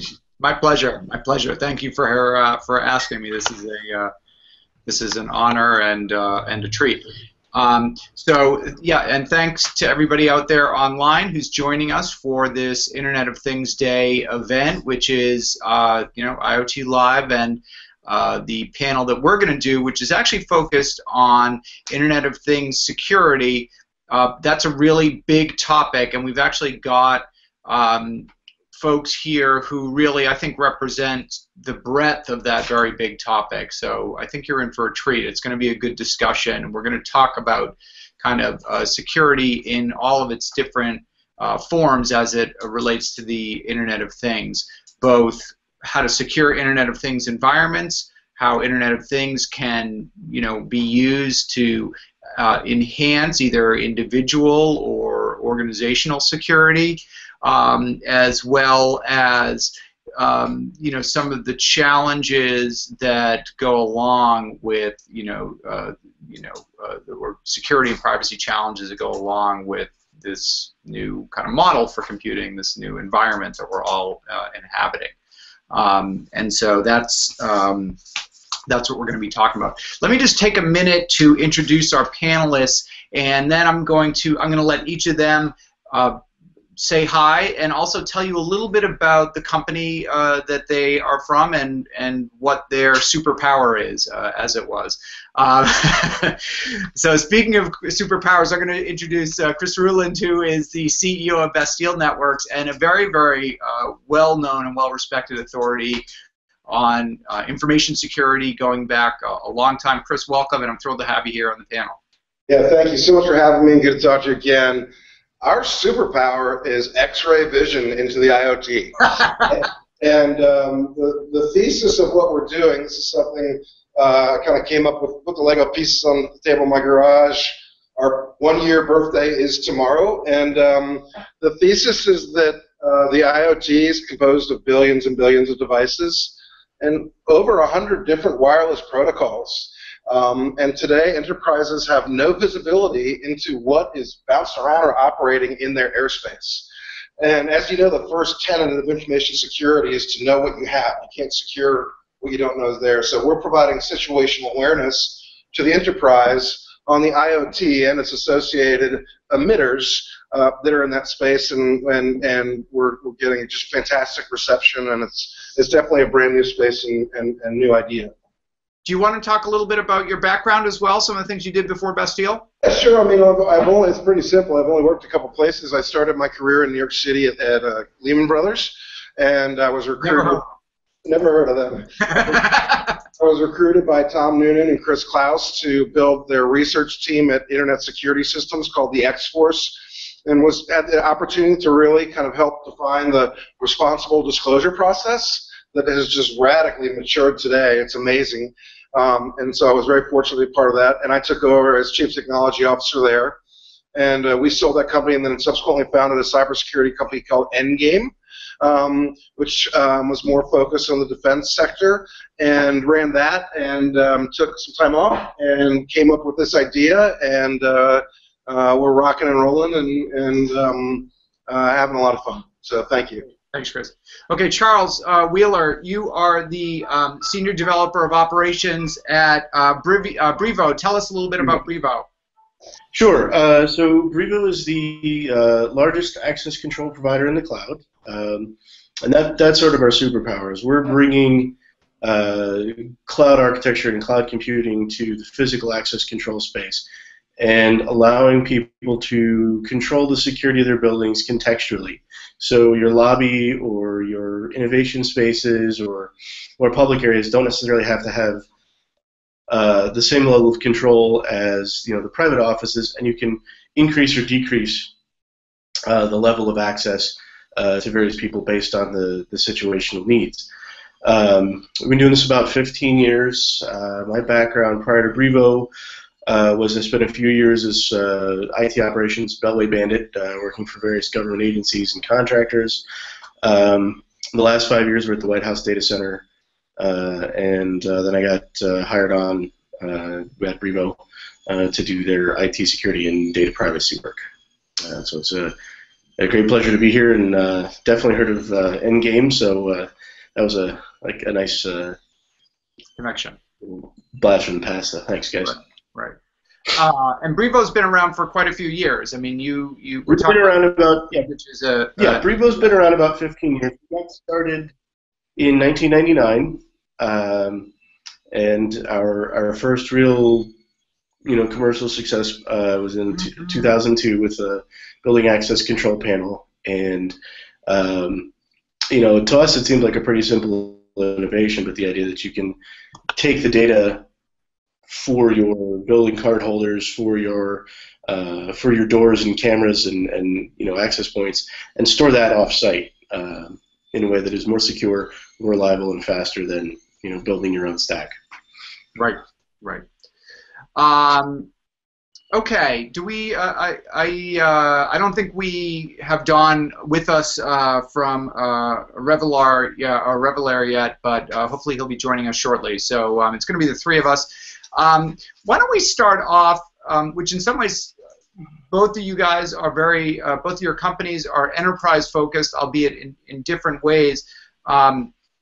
My pleasure. My pleasure. Thank you for her uh, for asking me. This is a uh, this is an honor and uh, and a treat. Um, so yeah, and thanks to everybody out there online who's joining us for this Internet of Things Day event, which is uh, you know IoT Live and uh, the panel that we're going to do, which is actually focused on Internet of Things security. Uh, that's a really big topic, and we've actually got um, folks here who really, I think, represent the breadth of that very big topic. So I think you're in for a treat. It's going to be a good discussion. We're going to talk about kind of uh, security in all of its different uh, forms as it relates to the Internet of Things, both how to secure Internet of Things environments, how Internet of Things can, you know, be used to uh, enhance either individual or organizational security, um, as well as um, you know some of the challenges that go along with you know uh, you know uh, or security and privacy challenges that go along with this new kind of model for computing, this new environment that we're all uh, inhabiting. Um, and so that's um, that's what we're going to be talking about. Let me just take a minute to introduce our panelists, and then I'm going to I'm going to let each of them uh, say hi and also tell you a little bit about the company uh, that they are from and, and what their superpower is, uh, as it was. Uh, so speaking of superpowers, I'm going to introduce uh, Chris Rouland, who is the CEO of Bastille Networks and a very, very uh, well-known and well-respected authority on uh, information security going back a, a long time. Chris, welcome, and I'm thrilled to have you here on the panel. Yeah, thank you so much for having me. And good to talk to you again. Our superpower is X-ray vision into the IoT. and um, the, the thesis of what we're doing, this is something uh, I kind of came up with, put the Lego pieces on the table in my garage. Our one-year birthday is tomorrow, and um, the thesis is that uh, the IoT is composed of billions and billions of devices and over 100 different wireless protocols. Um, and today, enterprises have no visibility into what is bouncing around or operating in their airspace. And as you know, the first tenet of information security is to know what you have. You can't secure what you don't know is there. So we're providing situational awareness to the enterprise on the IoT and its associated emitters uh, that are in that space, and and, and we're, we're getting just fantastic reception, and it's it's definitely a brand new space and, and, and new idea. Do you want to talk a little bit about your background as well? Some of the things you did before Bastille? Yeah, sure. I mean, I've, I've only it's pretty simple. I've only worked a couple places. I started my career in New York City at, at uh, Lehman Brothers, and I was recruited. Never heard, of them. I was recruited by Tom Noonan and Chris Klaus to build their research team at Internet Security Systems called the X Force and was had the opportunity to really kind of help define the responsible disclosure process that has just radically matured today. It's amazing. Um, and so I was very fortunate to be part of that. And I took over as chief technology officer there. And uh, we sold that company and then subsequently founded a cybersecurity company called Endgame, um, which um, was more focused on the defense sector, and ran that and um, took some time off and came up with this idea. And uh, uh, we're rocking and rolling and, and um, uh, having a lot of fun. So thank you. Thanks, Chris. Okay, Charles uh, Wheeler, you are the um, senior developer of operations at uh, uh, Brivo. Tell us a little bit about Brivo. Sure. Uh, so Brivo is the uh, largest access control provider in the cloud, um, and that that's sort of our superpowers. We're bringing uh, cloud architecture and cloud computing to the physical access control space and allowing people to control the security of their buildings contextually. So your lobby or your innovation spaces or or public areas don't necessarily have to have uh, the same level of control as you know the private offices, and you can increase or decrease uh, the level of access uh, to various people based on the, the situational needs. Um, we've been doing this about 15 years. Uh, my background prior to Brivo uh, was I spent a few years as uh, IT operations Beltway Bandit, uh, working for various government agencies and contractors. Um, the last five years were at the White House Data Center, uh, and uh, then I got hired on at Brivo to do their IT security and data privacy work. so it's a, a, great pleasure to be here, and definitely heard of Endgame. So that was a like a nice connection blast from the past. Thanks, guys. Right. Uh, and Brivo's been around for quite a few years. I mean, you you we're been around about yeah, which is a yeah. Brivo's been around about 15 years. We got started in 1999, um, and our our first real you know commercial success uh, was in mm-hmm. 2002 with a building access control panel, and um, you know to us it seemed like a pretty simple innovation, but the idea that you can take the data for your building card holders, for your uh, for your doors and cameras and, and you know access points, and store that off-site uh, in a way that is more secure, more reliable, and faster than you know building your own stack. Right, right. Um, okay. Do we? Uh, I I uh, I don't think we have Don with us uh, from uh, Revelar, yeah, or Revolar yet, but uh, hopefully he'll be joining us shortly. So um, it's going to be the three of us. Um, why don't we start off, um, which in some ways both of you guys are very, uh, both of your companies are enterprise focused, albeit in, in different ways. Um,